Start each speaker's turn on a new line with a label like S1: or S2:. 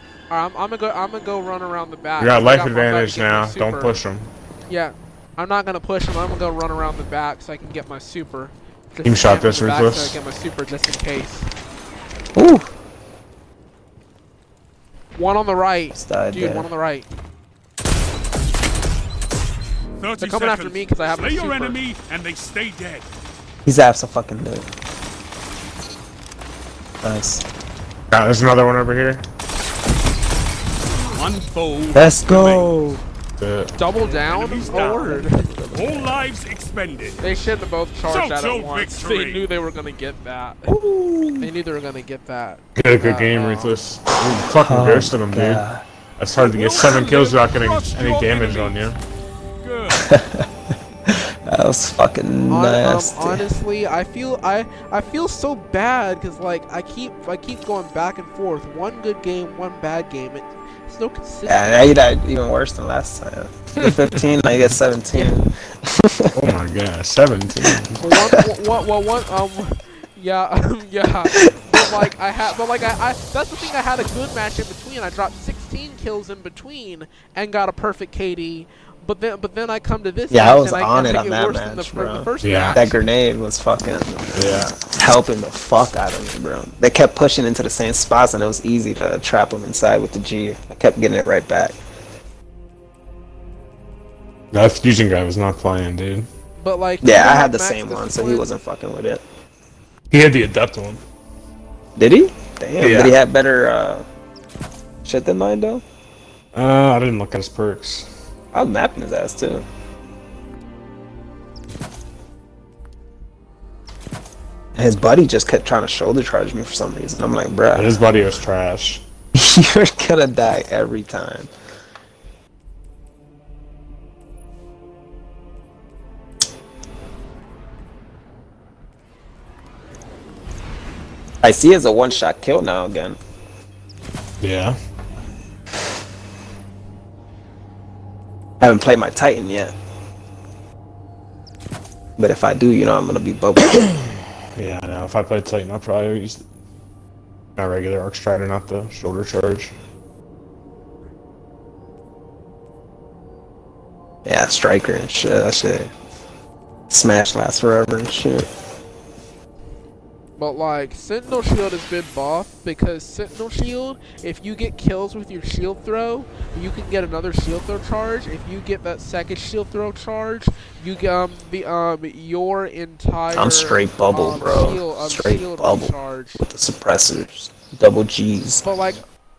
S1: I'm, I'm gonna go. I'm gonna go run around the back.
S2: You got
S1: I
S2: life
S1: think I'm about
S2: advantage
S1: to get my
S2: now. Don't
S1: super.
S2: push him.
S1: Yeah, I'm not gonna push him. I'm gonna go run around the back so I can get my super. Just
S2: Team
S1: stand
S2: shot
S1: in
S2: this,
S1: the back
S2: Ruthless.
S1: So I get my super just in case.
S3: Ooh.
S1: One on the right.
S3: Just died
S1: Dude,
S3: there.
S1: one on the right.
S4: 30
S1: They're
S4: seconds.
S1: coming after me 'cause I have
S4: Slay
S1: my
S4: your
S1: super.
S4: enemy and they stay dead.
S3: He's abs a fucking dude. Nice.
S2: Ah, there's another one over here.
S4: One foe.
S3: Let's go.
S2: Uh,
S1: Double down. Oh,
S4: Enemies down.
S1: Lord.
S4: All lives expended.
S1: They shouldn't have both charged that
S4: So-so
S1: at once. They
S4: victory.
S1: knew they were gonna get that. They knew they were gonna get that.
S2: good, good game,
S1: Uh,
S2: Ruthless. You fucking
S3: Oh,
S2: ghosted him, dude.
S3: God.
S2: That's hard to get seven kills without getting any damage on you.
S4: Good.
S3: That was fucking
S1: Hon- um,
S3: nasty.
S1: honestly, I feel I I feel so bad because like I keep I keep going back and forth. One good game, one bad game. It, it's no consistency.
S3: Yeah, now you died even worse than last time. You're 15, now you get 17.
S2: Oh my god, 17.
S1: well, one, well, one, well, one, um, yeah, um, yeah. But like I had, but like I, I, that's the thing. I had a good match in between. I dropped 16 kills in between and got a perfect KD. But then, but then I come to this.
S3: Yeah, I
S1: match
S3: was
S1: and
S3: on
S1: I,
S3: it
S1: I
S3: on
S1: take
S3: that
S1: worse than the,
S3: match,
S1: fir- the
S3: bro.
S1: first
S2: Yeah.
S1: match.
S3: that grenade was fucking
S2: Yeah.
S3: helping the fuck out of me, bro. They kept pushing into the same spots, and it was easy to trap them inside with the G. I kept getting it right back.
S2: That fusion guy was not playing, dude.
S1: But like,
S3: Yeah, I
S1: even
S3: had the
S1: match
S3: same
S1: this
S3: one, so he
S1: one-
S3: wasn't fucking with it.
S2: He had the adept one.
S3: Did he? Damn,
S2: Yeah.
S3: but he had better uh, shit than mine, though.
S2: Uh, I didn't look at his perks.
S3: I was mapping his ass, too. His buddy just kept trying to shoulder charge me for some reason. I'm like, bruh,
S2: His buddy was trash.
S3: you're gonna die every time. I see it's a one shot kill now again.
S2: Yeah.
S3: I haven't played my Titan yet. But if I do, you know I'm gonna be bubble.
S2: Yeah, I know. If I played Titan, I'd probably use my regular Arc Strider, not the shoulder charge.
S3: yeah, striker and shit. That shit. Smash lasts forever and shit.
S1: But like Sentinel Shield has been buffed because Sentinel Shield, if you get kills with your shield throw, you can get another shield throw charge. If you get that second shield throw charge, you get um, the um your entire
S3: I'm straight bubble,
S1: um,
S3: bro.
S1: shield- um,
S3: Straight
S1: shield
S3: bubble.
S1: charge.
S3: With the suppressors, double G's.
S1: But like,